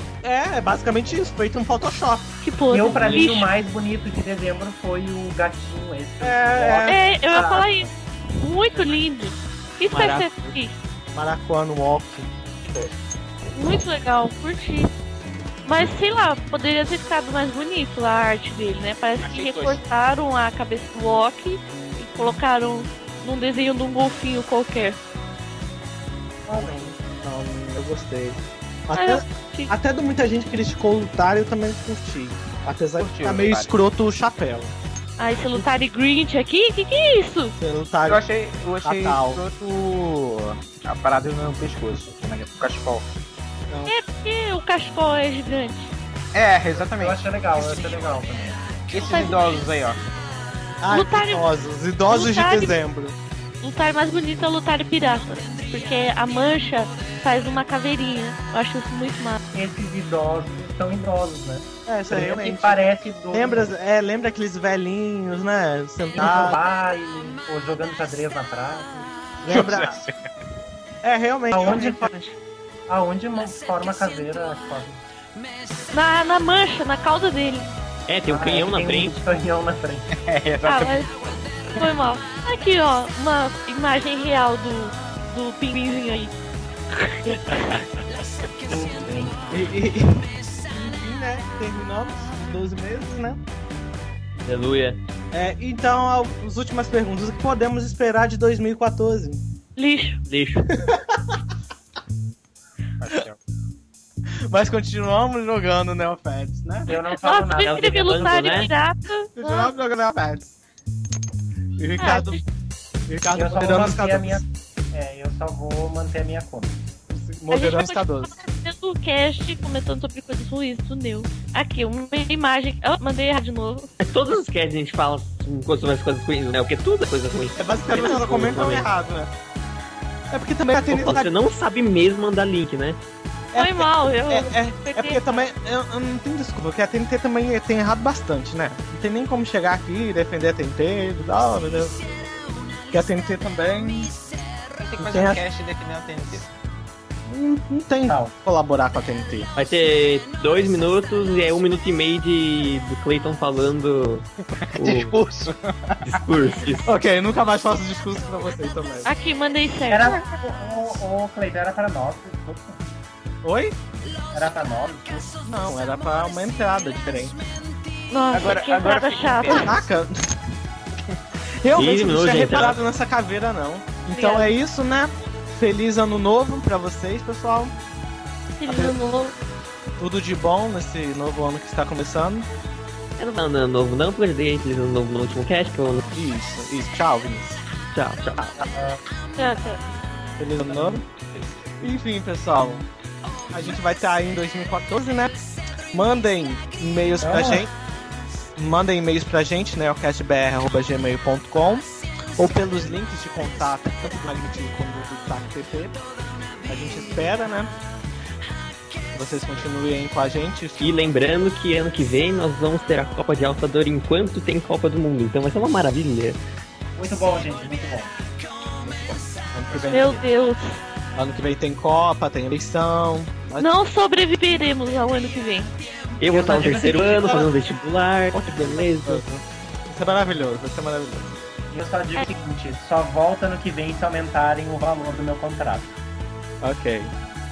É, é basicamente isso, feito um Photoshop. Tipo, E eu, pra mim, lixo. o mais bonito de dezembro foi o gatinho esse. É, é. É, Ah. eu ia Caraca. falar isso. Muito lindo. é Isso vai ser Maravilha. feliz. Maracuano um Walk. Muito legal, curti. Mas sei lá, poderia ter ficado mais bonito a arte dele, né? Parece Achei que coisa. recortaram a cabeça do Loki e colocaram num desenho de um golfinho qualquer. Não, eu gostei. Mas Até, eu curti. até do muita gente criticou o Lutar, eu também curti. Apesar de Curtiu, ficar meio Lutar. escroto o chapéu. Ah, esse Lutari Grinch aqui? Que que é isso? Você Eu Lutar, achei, eu achei Tá, Natal. escroto a parada no pescoço, né? O cachecol. É porque o cachecol é gigante. É, Eu exatamente. achei legal, eu achei legal também. Esses idosos aí, ó. ai, Lutar- Ah, idosos, idosos Lutar- de dezembro. Lutari mais bonito é o Lutari Pirata. Porque a mancha faz uma caveirinha. Eu acho isso muito massa. Esses idosos são idosos, É, né? isso aí, Parece- realmente. parece do Lembra, é, lembra aqueles velhinhos, né? no Sentados. baile, ou jogando xadrez na praia. Lembra. É, realmente. Aonde, realmente. fa- aonde uma forma caseira forma- Na, na mancha, na cauda dele. É, tem um Ah, canhão na tem frente. Um canhão na frente. É, Ah, exatamente. mas foi mal. Aqui, ó, uma imagem real do, do pinguinzinho aí. E, e- e- enfim, né? Terminamos 12 meses, né? Aleluia. É, então, as últimas perguntas. O que podemos esperar de 2014? Lixo. Lixo. Mas continuamos jogando Neopets, né? Eu não falo Nossa, nada. eu escrevi lutar né? e pirata. Continuamos jogando Neopets. E o Ricardo. e o Ricardo Eu só vou moderando os manter a caducos. minha. É, eu só vou manter a minha conta. Moderando os vai caducos. Fazendo o cast, comentando sobre coisas ruins do Neu. Aqui, uma imagem. Ó, mandei errar de novo. Todos os casts a gente fala sobre as coisas ruins, né? Porque tudo é coisa ruim. É basicamente ela comentam errado, né? É porque também a Opa, tendência você não sabe mesmo mandar link, né? Foi mal, eu. É, é, é porque também. Eu, eu não tenho desculpa, porque a TNT também tem errado bastante, né? Não tem nem como chegar aqui e defender a TNT e tal, oh, meu Deus. Porque a TNT também. Tem que Tem fazer a- um cast definindo a TNT. Não, não tem Não. como colaborar com a TNT. Vai ter dois minutos e é um minuto e meio de do Clayton falando o Discurso. discurso. Isso. Ok, nunca mais faço discurso pra vocês também. Aqui, mandei certo. Era. O, o Cleiton era pra nós. desculpa. Oi? Era pra nós. desculpa. Não, era pra uma entrada diferente. Nossa, Agora- que agora entrada fica chata. Caraca! Realmente Ih, eu não nojo, tinha hein, reparado nessa caveira, não. Então é isso, né? Feliz ano novo pra vocês, pessoal. Feliz ano novo. Tudo de bom nesse novo ano que está começando. Eu não vou dar ano novo, não, porque eu dei a gente no novo no último cast, que eu. Isso, isso. Tchau, Vinícius. Tchau, tchau. Chata. Feliz ano novo. Enfim, pessoal. A gente vai estar aí em 2014, né? Mandem e-mails pra Ah. gente. Mandem e-mails pra gente, né? O castbr.gmail.com ou pelos links de contato, tanto do Magnitude como do TACTP. A gente espera, né? Vocês continuem com a gente. E lembrando que ano que vem nós vamos ter a Copa de Altador enquanto tem Copa do Mundo. Então vai ser uma maravilha. Muito bom, gente. Muito bom. Ano que vem, Meu Deus. ano que vem tem Copa, tem eleição. Mas- Não sobreviveremos ao ano que vem. Eu vou estar no terceiro ano, fazendo vestibular, que beleza. Isso é maravilhoso, isso é maravilhoso. E eu só digo o seguinte, só volta no que vem se aumentarem o valor do meu contrato. Ok.